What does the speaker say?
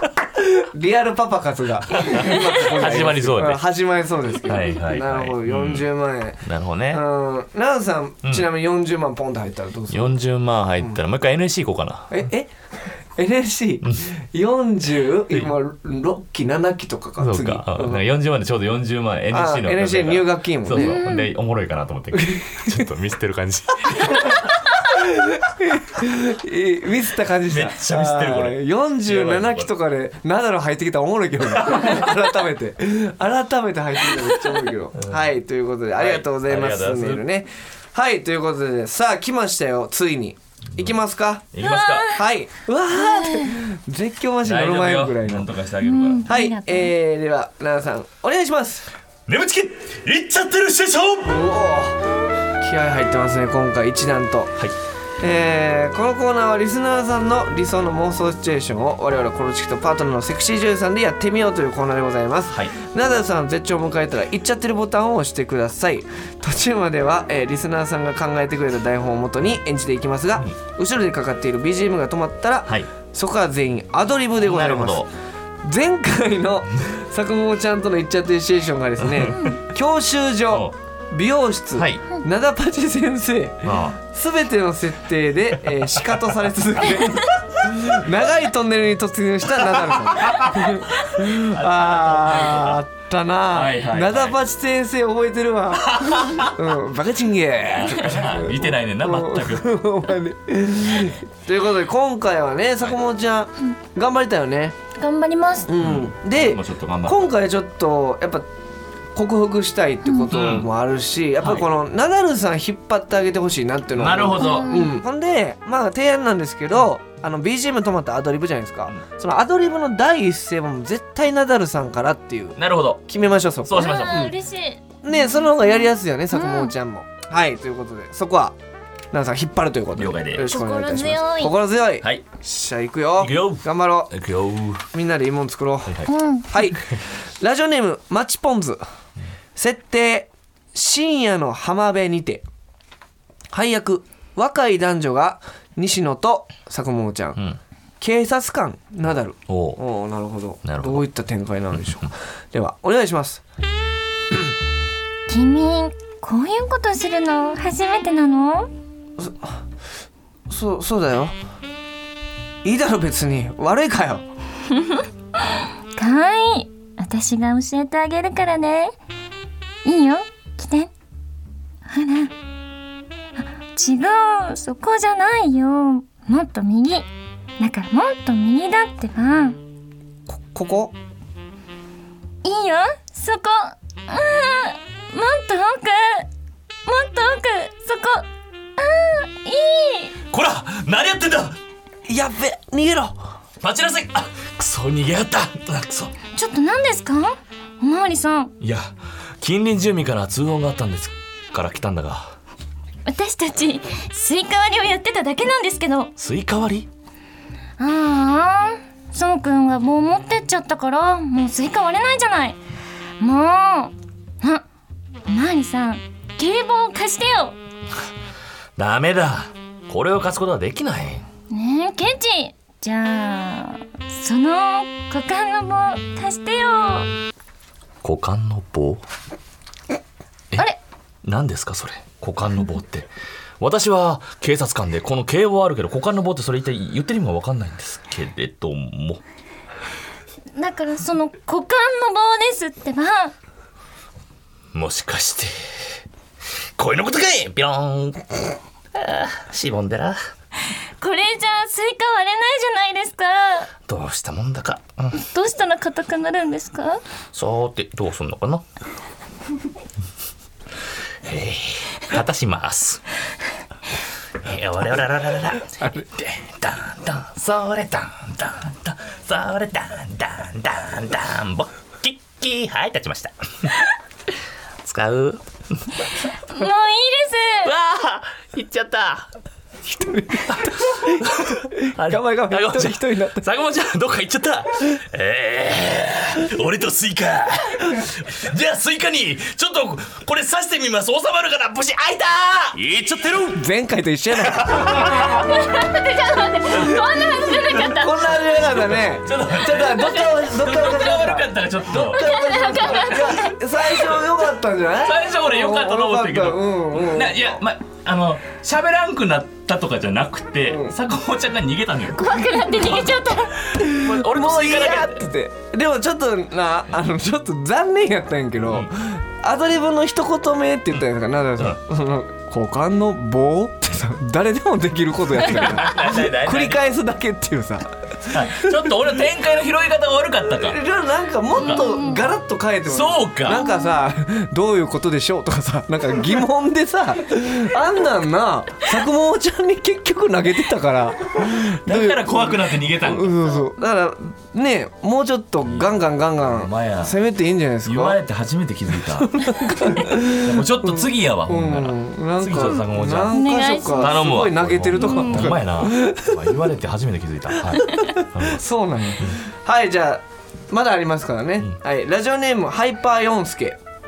リアルパパ活が 始まりそうでん始まりそうですけどはいはいはいなるほどうん40万円なるほどね、うん奈良さん、んちなみに40万ポンって入ったらどうする40万入ったらもう一回 NSC 行こうかなええ NSC40 今6期7期とかかそう次か,、うんなんか40万でちょうど40万 NSC の NSC 入学金もね そうそうでおもろいかなと思ってちょっと見捨てる感じえミスった感じでしためっちゃミスってるこれあー47期とかでナダル入ってきたらおもろいけ どな改めて改めて入ってきたらめっちゃおもろいけど、はいということでありがとうございます、はいありがとうごメざいますールねはいということでさあ来ましたよついに行きますか、いきますかはいうわーって絶叫マシン乗大る丈夫前ぐらよいなんのとかしてあげるからはいありがとうえー、ではナダルさんお願いします眠ちきいっちゃってる師匠おはお気合入ってますね今回一段といえーこのコーナーはリスナーさんの理想の妄想シチュエーションを我々コロチキとパートナーのセクシー女優さんでやってみようというコーナーでございます、はいナダルさんの絶頂を迎えたら行っちゃってるボタンを押してください途中までは、えーリスナーさんが考えてくれた台本を元に演じていきますが、後ろでかかっている BGM が止まったら、はいそこは全員アドリブでござないるほますど前回の作もちゃんとの言っちゃってるシチュエーションがですね教習所美容室、はいナダパチ先生 あすべての設定で、えー、シカトされ続 け長いトンネルに突入したナダルさ んあーあったな、はいはいはいナダパチ先生覚えてるわ、 うん、バカチンゲーあ見てないねんな全く お前ねということで今回はね坂本ちゃん、頑張りたよね、頑張ります。うんでもうちょっと頑張って今回ちょっとやっぱ克服したいってこともあるし、やっぱりこの、ナダルさん引っ張ってあげてほしいなっていうのはなるほどうん、ほんでまあ提案なんですけど、あの BGM 止まったアドリブじゃないですか、そのアドリブの第一声も絶対ナダルさんからっていうなるほど決めましょうそこそうしましょうあー嬉しい。ねその方がやりやすいよね佐久間ちゃんも、はいということでそこはナダルさん引っ張るということで了解でよろしくお願いいたします心強い心強い、はいじゃあ行くよ行くよ頑張ろいくうよみんなでいいもん作ろううん。はい。ラジオネーム、マチポンズ。設定、深夜の浜辺にて。配役、若い男女が、西野と佐久間ちゃん,、ん警察官、ナダル。おうおおなるほど。なるほどういった展開なんでしょう。では、お願いします。君、こういうことするの初めてなのそう、そうだよ。いいだろ、別に。悪いかよ。かわいい。私が教えてあげるからね。いいよ、来て。ほら。あ違う、そこじゃないよ。もっと右。だからもっと右だってば。こ、ここいいよそこうんもっと奥もっと奥そこうんいいこら何やってんだやっべ、逃げろ待ちなさいあクソ逃げやがったあクソちょっと何ですかおまわりさんいや近隣住民から通報があったんですから来たんだが私たちスイカ割りをやってただけなんですけどスイカ割ああそうくんが棒持ってっちゃったからもうスイカ割れないじゃないもうあおまわりさん警棒を貸してよりダメだこれを貸すことはできないねえケチじゃあその股間の棒貸してよ股間の棒えあれ何ですかそれ股間の棒って私は警察官でこの警棒あるけど股間の棒ってそれ一体言ってる意味が分かんないんですけれどもだからその股間の棒ですってばもしかして声のことかいピローンあーしぼんでらこれじゃスイカ割れないじゃないですかどうしたもんだか、うん、どうしたら硬くなるんですかさーてどうすんのかなえー、立たしますえー、わらわらわらわらわらでダンダンそれダンダンダンそれダンダンダンダンボッキッキーはい立ちました使うわもういいですあ行っちゃった一人頑張れ頑張れ。一人一人になった。坂本ちゃんどっか行っちゃったええ俺とスイカじゃあスイカにちょっとこれ刺してみます収まるからブシ開いたいっちゃってる前回と一緒やな。こんな始めなかったね。ちょっと待っちてょっとどっちがどっちがどっちが悪悪かかっったかちょっとた。 最初は良かったんじゃない？最初俺良かったと思ったけどうんうん。ないやまあの喋らんくなったとかじゃなくて、坂本ちゃんが逃げたのよ怖くなって逃げちゃった俺もとうスいいイカだやけってて。でもちょっとなあのちょっと残念やったんやけど、アドリブの一言目って言ったやんかナダルさん。その股間の棒ってさ誰でもできることや ってるから繰り繰返すだけっていうさちょっと俺の展開の拾い方が悪かったかじゃあなんかもっとガラッと変えてもそうかなんかさどういうことでしょうとかさなんか疑問でさあんなんな作文ちゃんに結局投げてたからだから怖くなって逃げたんうかんそうそうだからねもうちょっとガンガンガンおガ前ンや攻めていいんじゃないです言わかれて初めて気づい たでもちょっと次やわ、うほんならんなん次ちょっとか坂本ちゃん何箇所か頼すむわごい投げてるとこあったほんかまらやなお前言われて初めて気づいた、はい、そうなんやはいじゃあまだありますからね、はい、ラジオネームハイパーヨンスケ、